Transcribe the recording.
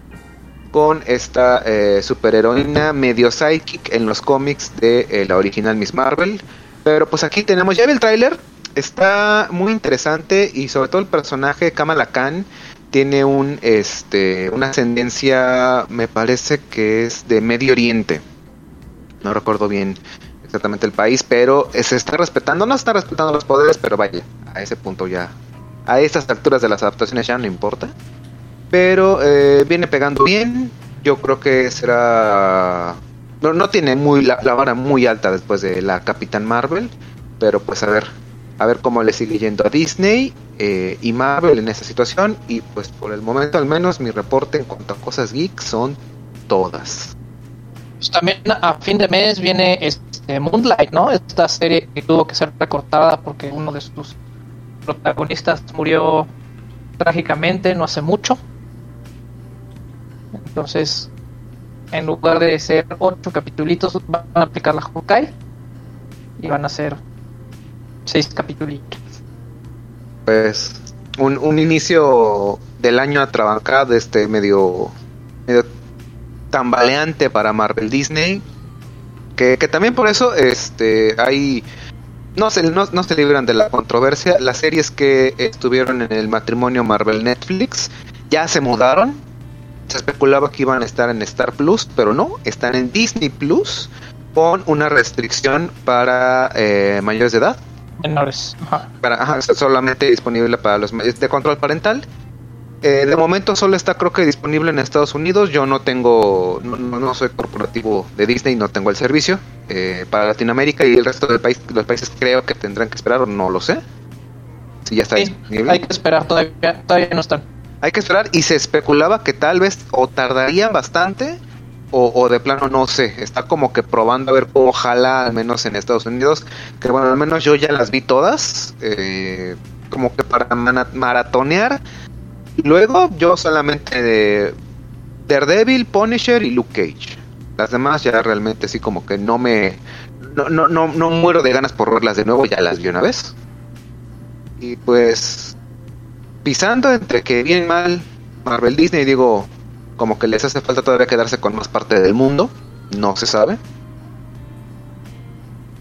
con esta eh, superheroína medio psychic en los cómics de eh, la original Miss Marvel. Pero pues aquí tenemos, ya vi el tráiler, está muy interesante y sobre todo el personaje Kamala Khan tiene un este una ascendencia me parece que es de Medio Oriente. No recuerdo bien exactamente el país, pero se está respetando, no está respetando los poderes, pero vaya, a ese punto ya, a estas alturas de las adaptaciones ya no importa. Pero eh, viene pegando bien, yo creo que será... No, no tiene muy la, la vara muy alta después de la Capitán Marvel, pero pues a ver, a ver cómo le sigue yendo a Disney eh, y Marvel en esta situación. Y pues por el momento al menos mi reporte en cuanto a cosas geek son todas. Pues también a fin de mes viene Moonlight, ¿no? Esta serie que tuvo que ser recortada porque uno de sus protagonistas murió trágicamente no hace mucho. Entonces, en lugar de ser ocho capitulitos, van a aplicar la Hawkeye y van a ser seis capitulitos. Pues un, un inicio del año atrabancado, este medio, medio tambaleante para Marvel Disney. Que, que también por eso este hay no se, no, no se libran de la controversia. Las series que estuvieron en el matrimonio Marvel Netflix ya se mudaron. Se especulaba que iban a estar en Star Plus, pero no, están en Disney Plus con una restricción para eh, mayores de edad. Menores. Ajá. Para, ajá, solamente disponible para los mayores de control parental. Eh, de momento solo está creo que disponible en Estados Unidos. Yo no tengo, no, no- soy corporativo de Disney, no tengo el servicio. Eh, para Latinoamérica y el resto del país, los países creo que tendrán que esperar o no lo sé. Si ya está Sí, disponible. hay que esperar, todavía, todavía no están. Hay que esperar y se especulaba que tal vez o tardarían bastante o, o de plano no sé. Está como que probando a ver cómo jala, al menos en Estados Unidos. Que bueno, al menos yo ya las vi todas. eh, como que para maratonear. Luego yo solamente de Daredevil, Punisher y Luke Cage. Las demás ya realmente sí como que no me... No, no, no, muero de ganas por verlas de nuevo, ya las vi una vez. Y pues pisando entre que bien mal Marvel Disney, digo, como que les hace falta todavía quedarse con más parte del mundo, no se sabe.